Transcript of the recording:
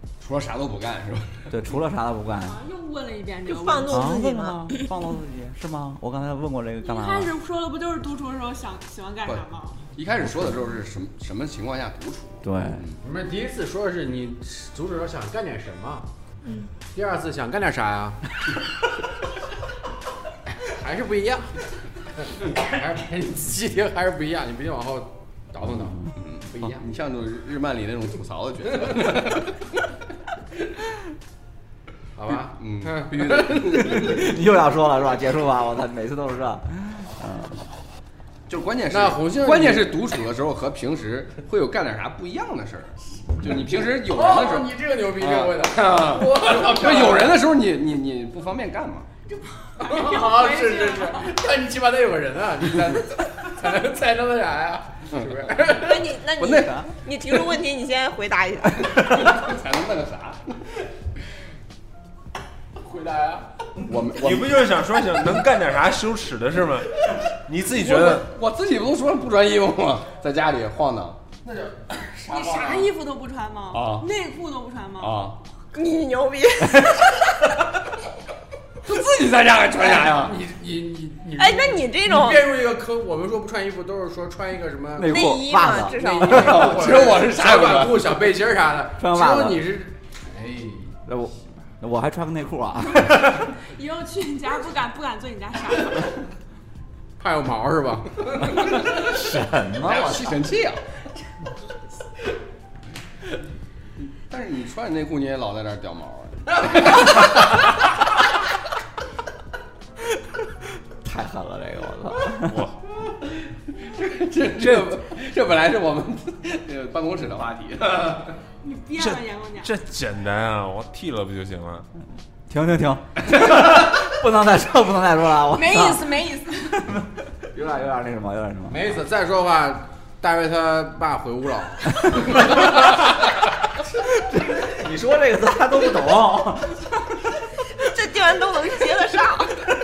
除了啥都不干是吧？对，除了啥都不干。好像又问了一遍这就个问放题。纵自己问嘛，吗？放纵自己是吗？我刚才问过这个干嘛一开了？始说的不就是独处的时候想喜欢干啥吗？一开始说的时候是什么什么情况下独处？对，我们第一次说的是你阻止他想干点什么，第二次想干点啥呀？ 还是不一样，还是你仔细听，还是不一样，你别往后倒腾倒，嗯，不一样。你像那种日漫里那种吐槽的角色， 好吧， 嗯嗯，，必须得。 你 又要说了是吧？结束吧，我操，每次都是这。就关键是，那红杏儿关键你是独处的时候和平时会有干点啥不一样的事儿。就你平时有人的时候，哦这个牛逼，啊问的，啊 我操就有人的时候你，你你不方便干嘛？ 哎啊，是是是，但你起码得有个人啊，你才能才能才能那啥呀，是不是？那你那不你那你提出问题，你先回 答一下。才能那个啥？ 回答呀，我 们我你不就是想说想能干点啥羞耻的事吗？你自己觉得我我自己不都说了不穿衣服吗？在家里晃荡你啥衣服都不穿吗？啊内裤都不穿吗？啊，你牛 逼！就自己在家还穿啥 呀？你你你你，哎，那你这种你变入一个坑，我们说不穿衣服都是说穿一个什么内内裤衣袜嘛，子至少 啊其实我是啥也小不短穿裤、小背心儿啥的， 穿袜子只有你是，哎，那我那我还穿个内裤 啊？以后去你家不敢不敢做你家傻子。怕有毛是吧？ 什么哎呀吸尘 器啊！但是你穿着内裤，你也老在这儿掉毛啊。 太狠了，这个我操！我这这这本来是我们呃办公室的话题。你变这了，阎姑娘。这简单啊，我剃了不就行了？停停停，不能再说，不能再说了，啊我没意思，没意思。 操，有点有点那什么，有点什么。没意思，再说的话，大卫他爸回屋了。你说这个词他都不懂，这竟然都能接得上，